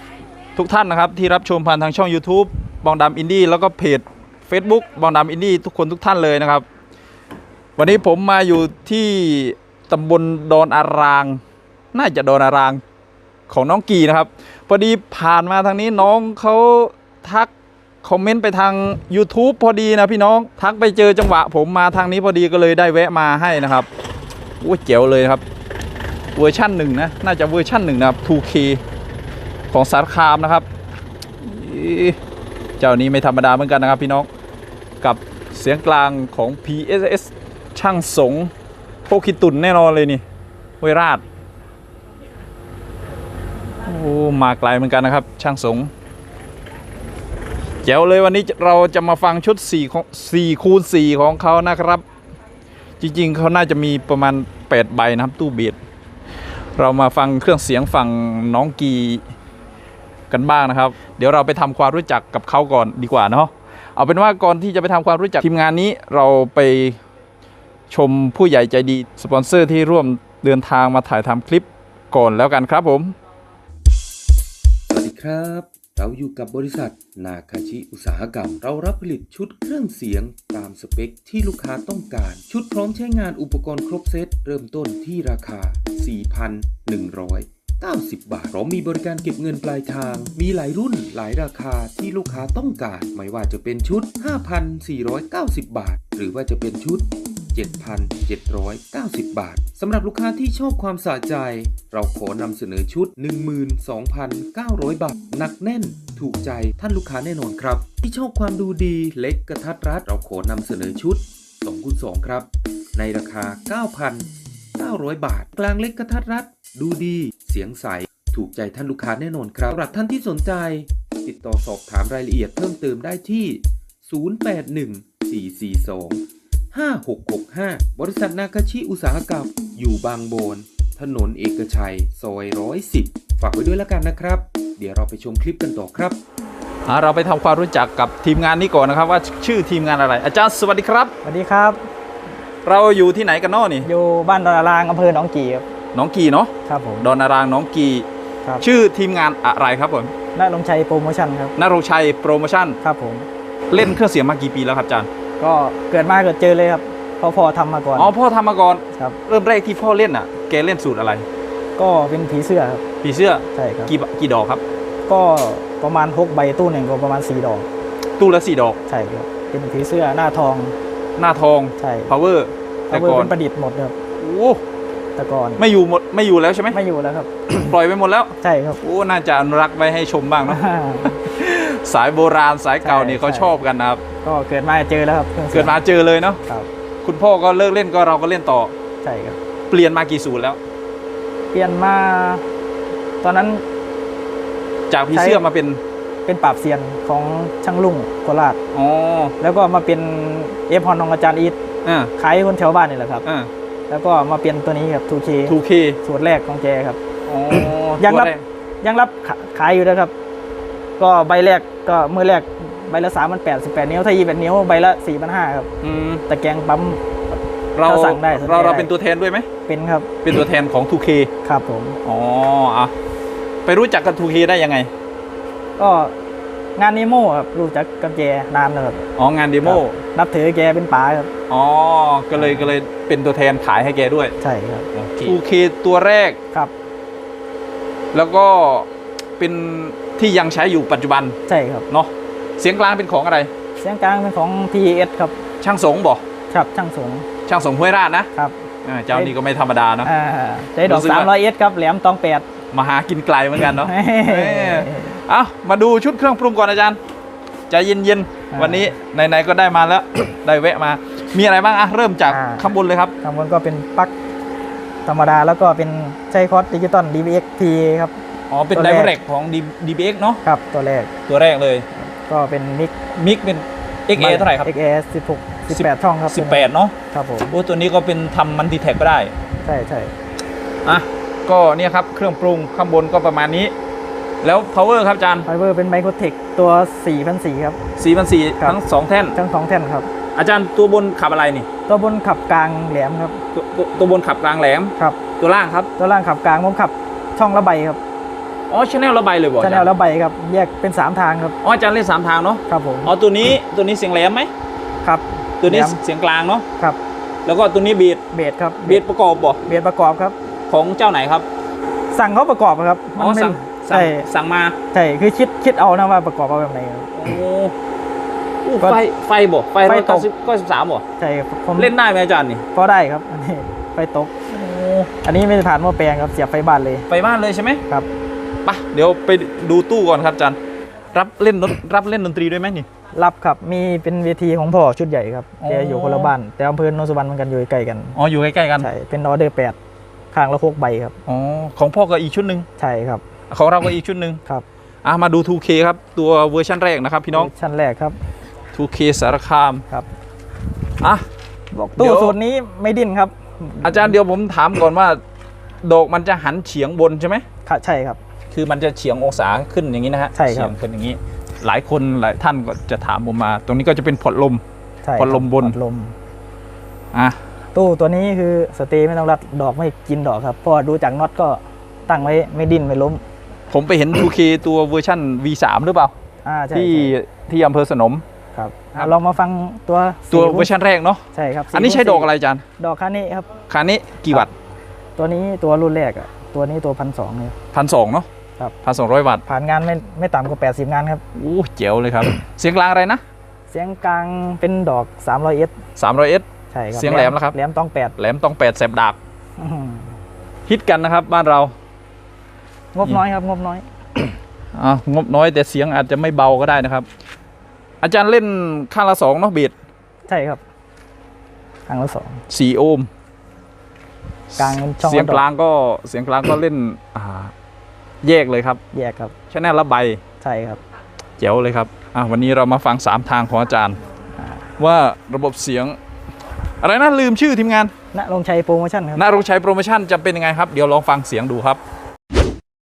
ทุกท่านนะครับ ที่รับชมผ่านทางช่อง YouTube บองดำอินดี้แล้วก็เพจ Facebook บองดำอินดี้ทุกคนทุกท่านเลยนะครับ วันนี้ผมมาอยู่ที่ตำบลดอนอาราง น่าจะดอนอารางของน้องกีนะครับพอดีผ่านมาทางนี้น้องเขาทักคอมเมนต์ไปทาง YouTube พอดีนะพี่น้องทักไปเจอจังหวะ ผมมาทางนี้พอดีก็เลยได้แวะมาให้นะครับโอ้ยเจ๋วเลยครับ เวอร์ชั่นหนึ่งนะ น่าจะเวอร์ชั่นหนึ่งนะครับ 2K ของสารคามนะครับ เจ้านี้ไม่ธรรมดาเหมือนกันนะครับพี่น้อง กับเสียงกลางของ PSS ช่างสงโพคิตุนแน่นอนเลยนี่เวราช โอ้ มาไกลเหมือนกันนะครับ ช่างสงแจ๋วเลยวันนี้เราจะมาฟังชุด4ของ4คูณ4ของเขานะครับ จริงๆ เขาน่าจะมีประมาณ 8 ใบนะครับ ตู้เบียด เรามาฟังเครื่องเสียงฝั่งน้องกีกันบ้างนะครับ เดี๋ยวเราไปทำความรู้จักกับเขาก่อนดีกว่าเนาะเอาเป็นว่าก่อนที่จะไปทำความรู้จักทีมงานนี้เราไปชมผู้ใหญ่ใจดีสปอนเซอร์ที่ร่วมเดินทางมาถ่ายทำคลิปก่อนแล้วกันครับผม สวัสดีครับ เราอยู่กับบริษัทนาคาชิอุตสาหกรรม เรารับผลิตชุดเครื่องเสียงตามสเปคที่ลูกค้าต้องการ ชุดพร้อมใช้งานอุปกรณ์ครบเซตเริ่มต้นที่ราคา 4,100 90 บาทพร้อมมีบริการเก็บเงินปลายทาง มีหลายรุ่นหลายราคาที่ลูกค้าต้องการ ไม่ว่าจะเป็นชุด 5,490 บาท หรือว่าจะเป็นชุด 7,790 บาท สำหรับลูกค้าที่ชอบความสะใจ เราขอนำเสนอชุด 12,900 บาท หนักแน่น ถูกใจท่านลูกค้าแน่นอนครับ ที่ชอบความดูดีเล็กกระทัดรัด เราขอนำเสนอชุด2คูณ2ครับ ในราคา 9,900 บาท กลางเล็กกระทัดรัด ดูดี เสียงใส ถูกใจท่านลูกค้าแน่นอนครับสำหรับท่านที่สนใจ ติดต่อสอบถามรายละเอียดเพิ่มเติมได้ที่ 081 442 5665 บริษัทนาคาชิอุตสาหกรรม อยู่บางโบน ถนนเอกชัย ซอย 110 ฝากไว้ด้วยแล้วกันนะครับ เดี๋ยวเราไปชมคลิปกันต่อครับอ่าเราไปทำความรู้จักกับทีมงานนี้ก่อนนะครับ ว่าชื่อทีมงานอะไร อาจารย์สวัสดีครับ สวัสดีครับ เราอยู่ที่ไหนกันเนาะนี่ อยู่บ้านดอนอารางอำเภอหนองกี่ครับน้องกีเนาะ ครับผม ดอนนารางน้องกี ครับ ชื่อทีมงานอะไรครับผมณลงชัยโปรโมชั่นครับ นรงชัยโปรโมชั่น ครับผม เล่นเครื่องเสียงมากี่ปีแล้วครับอาจารย์ ก็เกิดมาเกิดเจอเลยครับพ่อพ่อทำมาก่อน อ๋อพ่อทำมาก่อน ครับ เริ่มแรกที่พ่อเล่นอะ แกเล่นสูตรอะไร ก็เป็นผีเสื้อครับ ผีเสื้อ ใช่ครับ กี่บกี่ดอกครับ ก็ประมาณ 6 ใบตู้หนึ่งก็ประมาณ 4 ดอก ตู้ละสี่ดอก ใช่ครับ เป็นผีเสื้อหน้าทอง หน้าทอง ใช่ power แต่เอาเบอร์ก่อนเป็นประดิษฐ์หมดครับโอ้แต่ก่อนไม่อยู่หมดไม่อยู่แล้วใช่ไหม ไม่อยู่แล้วครับ ปล่อยไปหมดแล้ว ใช่ครับ โอ้ น่าจะอนุรักษ์ไว้ให้ชมบ้างเนาะ สายโบราณสายเก่านี่ใช่เขาใช่ ชอบกันนะครับ ก็เกิดมาเจอแล้วครับครื่องสีเกิยดงมาเจอเลยเนาะ ครับคุณพ่อก็เลิกเล่นก็เราก็เล่นต่อ ใช่ครับ เปลี่ยนมากี่สูตรแล้ว เปลี่ยนมา ตอนนั้นจากผีใช้เสื้อมาเป็น เป็นปราบเซียนของช่างลุงโคราชอ๋อแล้วก็มาเป็นเอฟฮอนของอาจารย์อีทอ่าขายให้คนแถวบ้านนี่แหละครับอ่าแล้วก็มาเปลี่ยนตัวนี้ครับ 2K 2K สูตรแรกของแกครับอ๋อยังรับตัวแกยังรับขาขายอยู่นะครับ ก็ใบแรกก็มือแรกใบละ3 8 8นิ้วถ้ายี8นิ้วใบละ4 5 0 0ครับอืมตะแกรงปั๊มเราถ้าสั่งได้สนใจเราเราได้เป็นตัวแทนด้วยไหมเป็นครับ เป็นตัวแทนของ 2K ครับผม อ๋ออะไปรู้จักกับ 2K ได้ยังไง ก็งานนิโมครับรู้จักกับแกนานแล้วครับอ๋องานเดโมครับนับถือแกเป็นป๋าครับอ๋อก็เลยก็เลยเป็นตัวแทนขายให้แกด้วย ใช่ครับ 2K ตัวแรกครับ แล้วก็เป็นที่ยังใช้อยู่ปัจจุบันใช่ครับเนาะเสียงกลางเป็นของอะไร เสียงกลางเป็นของ TS ครับ ช่างสงบอกครับ ช่างสงช่างสงห้วยราชนะครับอ่าเจ้านี้ก็ไม่ธรรมดาเนาะอ่าใจดอรู้กสึกว่า300 S ครับแหลมตองแปด มาหากินไกลเหมือนกันเนาะเอ้ามาดูชุดเครื่องปรุงก่อนอาจารย์ใจเย็นอ่าๆวันนี้ไหนๆก็ได้มาแล้วได้แวะมา มีอะไรบ้างอะเริ่มจากอ่าข้างบนเลยครับข้างบนก็เป็นปลั๊กธรรมดาแล้วก็เป็นใช้คอร์สดิจิตอล DVX P ครับอ๋อเป็นตัวไดแรกเรกของ D- DBX เนาะครับตัวแรกตัวแรกเลย ก็เป็นมิกมิกเป็น XA เท่าไหร่ครับ XA 16 18 ช่องครับ 18 เนาะครับผมโอ้ตัวนี้ก็เป็นทำมันดีแท็กก็ได้ ใช่ใช่อะ ก็เนี่ยครับเครื่องปรุงข้างบนก็ประมาณนี้ แล้ว power ครับอาจารย์ ไฟเบอร์เป็นไมโครเทคตัว 4,400 ครับ4,400 ครับ ทั้งสองแท่น ทั้งสองแท่นครับ อาจารย์ตัวบนขับอะไรนี่ตัวบนขับกลางแหลมครับตัวตัวตัวบนขับกลางแหลม ครับ ตัวล่างครับ ตัวล่างขับกลางผมขับช่องละใบครับอ๋อชแนลระบายเลยบอกชแนลละใบครับแยกเป็น3ทางครับอ๋ออาจารย์เล่นสามทางเนาะครับผมอ๋อตัวนี้ตัวนี้เสียงแหลมไหมครับ ตัวนี้แหลม เสียงกลางเนาะครับแล้วก็ตัวนี้บีดเบสครับบีดประกอบบ่เบสประกอบครับ ของเจ้าไหนครับสั่งเขาประกอบครับอ๋อไม่สั่งสั่งใช่สั่งมาใช่คือคิดคิดเอานะว่าประกอบเอาแบบไหนครับ โอ้อู้ก็ไฟไฟบ่ไฟไฟร้อยตเก้าก สิบเก้าสิบสามบ่ใช่ครับผมเล่นได้ไหมอาจารย์นี่พอได้ครับอันนี้ไฟตกอันนี้ไม่ได้ผ่านหม้อแปลงครับเสียบไฟบ้านเลยไปบ้านเลยใช่ไหมครับ ไปะเดี๋ยวไปดูตู้ก่อนครับอาจารย์รับเล่นดนรับเล่นดนตรีด้วยไหมนี่ รับครับมีเป็นเวทีของพ่อชุดใหญ่ครับอ๋อ แกอยู่คนละบ้านแต่อำเภอโนนสุวรรณเหมือนกันอยู่ใกล้ๆกันอ๋ออยู่ใกล้ๆกัน ใช่เป็นออเดอร์แปด ข้างละหกใบครับ อ๋อ ของพ่อก็อีกชุดหนึ่งใช่ครับ ของเราก็อีกชุดหนึ่งครับอะมาดู 2K ครับ ตัวเวอร์ชันแรกนะครับพี่น้อง ชั้นแรกครับ 2K สารคามครับ อะ บอกเดี๋ตู้ยว สูตรนี้ไม่ดิ้นครับอาจารย์เดี๋ยวผมถามก่อนว่า ดอกมันจะหันเฉียงบนใช่ไหม ค่ะใช่ครับ คือมันจะเฉียงองศาขึ้นอย่างนี้นะฮะใช่ครับ เฉียงขึ้นอย่างนี้ หลายคนหลายท่านก็จะถามผมมา ตรงนี้ก็จะเป็นพอร์ตลม ใช่พัดลมบน พัดลม อะ ตู้ตัวนี้คือสเตย์ไม่ต้องรัดดอกไม่กินดอกครับเพราะว่าดูจากน็อตก็ตั้งไว้ไม่ดิ้นไม่ล้ม ผมไปเห็น 2K ตัวเวอร์ชัน V3 หรือเปล่าอ่าใช่ที่ใช่ที่อำเภอสนมครับอะครับลองมาฟังตัวตัวสี่เวอร์ชันแรกเนาะใช่ครับอันนี้ใช้ดอกอะไรอาจารย์ดอกคันนี้ครับคันนี้กี่วัตต์ตัวนี้ตัวรุ่นแรกอะตัวนี้ตัวพันสองเนี่ยพันสองเนาะครับพันสองร้อยวัตต์ผ่านงานไม่ไม่ต่ำกว่า80งานครับอู้เจ๋วเลยครับ เสียงกลางอะไรนะ เสียงกลางเป็นดอก300 s 300 s ใช่ครับเสียงแหลมนะครับแหลมต้องแปดแหลมต้องแปดแสบดาบอื้อหือฮิตกันนะครับ บ้านเรา งบน้อยครับ งบน้อยอ่างบน้อยแต่เสียงอาจจะไม่เบาก็ได้นะครับ อาจารย์เล่นข้างละสองเนาะเบีดใช่ครับครั้งละสองสี่โอห์มกลางเป็นช่องเสียงละดอกกลางก็เสียงกลางก็เล่นอ่าแยกเลยครับ แยกครับชแนลละใบใช่ครับเจ๋วเลยครับอะวันนี้เรามาฟังสามทางของอาจารย์ ว่าระบบเสียง อะไรนะลืมชื่อทีมงานณลงชัยโปรโมชั่นครับนารุชัยโปรโมชั่นจะเป็นยังไงครับ เดี๋ยวลองฟังเสียงดูครับ